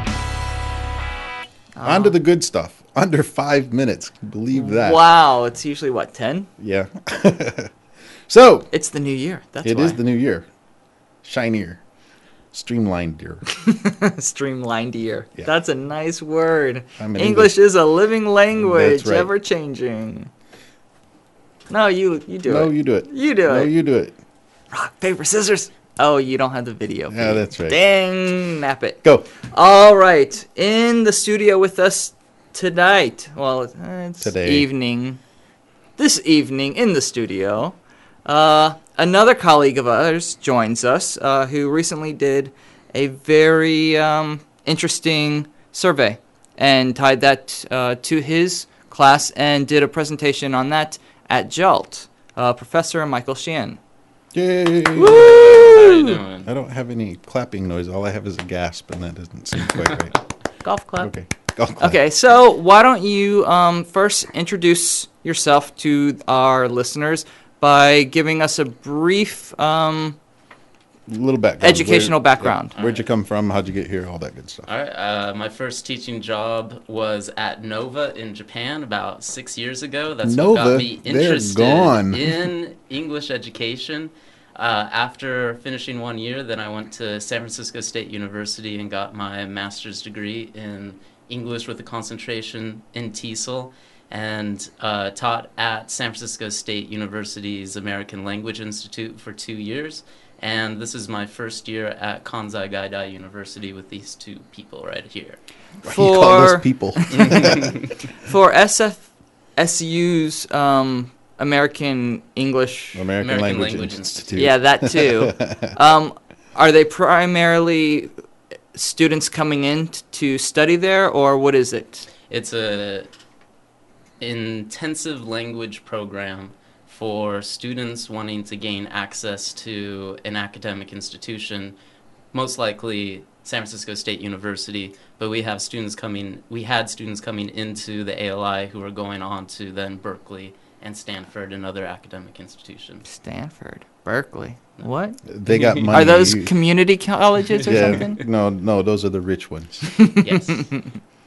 on to the good stuff. Under five minutes. Believe that. Wow, it's usually what ten? Yeah. so It's the new year. That's it why. is the new year. Shinier, streamlined dear. streamlined year. Yeah. That's a nice word. I'm English is a living language, right. ever changing. No, you you do no, it. No, you do it. You do no, it. No, you do it. Rock paper scissors. Oh, you don't have the video. Yeah, that's right. Dang, nap it. Go. All right, in the studio with us tonight. Well, uh, it's Today. evening. This evening in the studio, uh, another colleague of ours joins us uh, who recently did a very um, interesting survey and tied that uh, to his class and did a presentation on that at JALT uh, Professor Michael Sheehan. Yay! How you doing? I don't have any clapping noise. All I have is a gasp, and that doesn't seem quite right. Golf clap. Okay. Golf clap. Okay, so why don't you um, first introduce yourself to our listeners by giving us a brief um, little background. educational Where- background. Where'd you come from? How'd you get here? All that good stuff. All right. Uh, my first teaching job was at Nova in Japan about six years ago. That's what got me interested gone. in English education. Uh, after finishing one year, then I went to San Francisco State University and got my master's degree in English with a concentration in TESOL and uh, taught at San Francisco State University's American Language Institute for two years. And this is my first year at Kansai Gaidai University with these two people right here. you call those For people. for SFSU's um, American English, American, American Language, Language Institute. yeah, that too. um, are they primarily students coming in t- to study there, or what is it? It's a intensive language program for students wanting to gain access to an academic institution, most likely San Francisco State University. But we have students coming. We had students coming into the ALI who are going on to then Berkeley and Stanford and other academic institutions. Stanford, Berkeley. What They got money. are those community colleges or yeah, something? no, no, those are the rich ones. yes.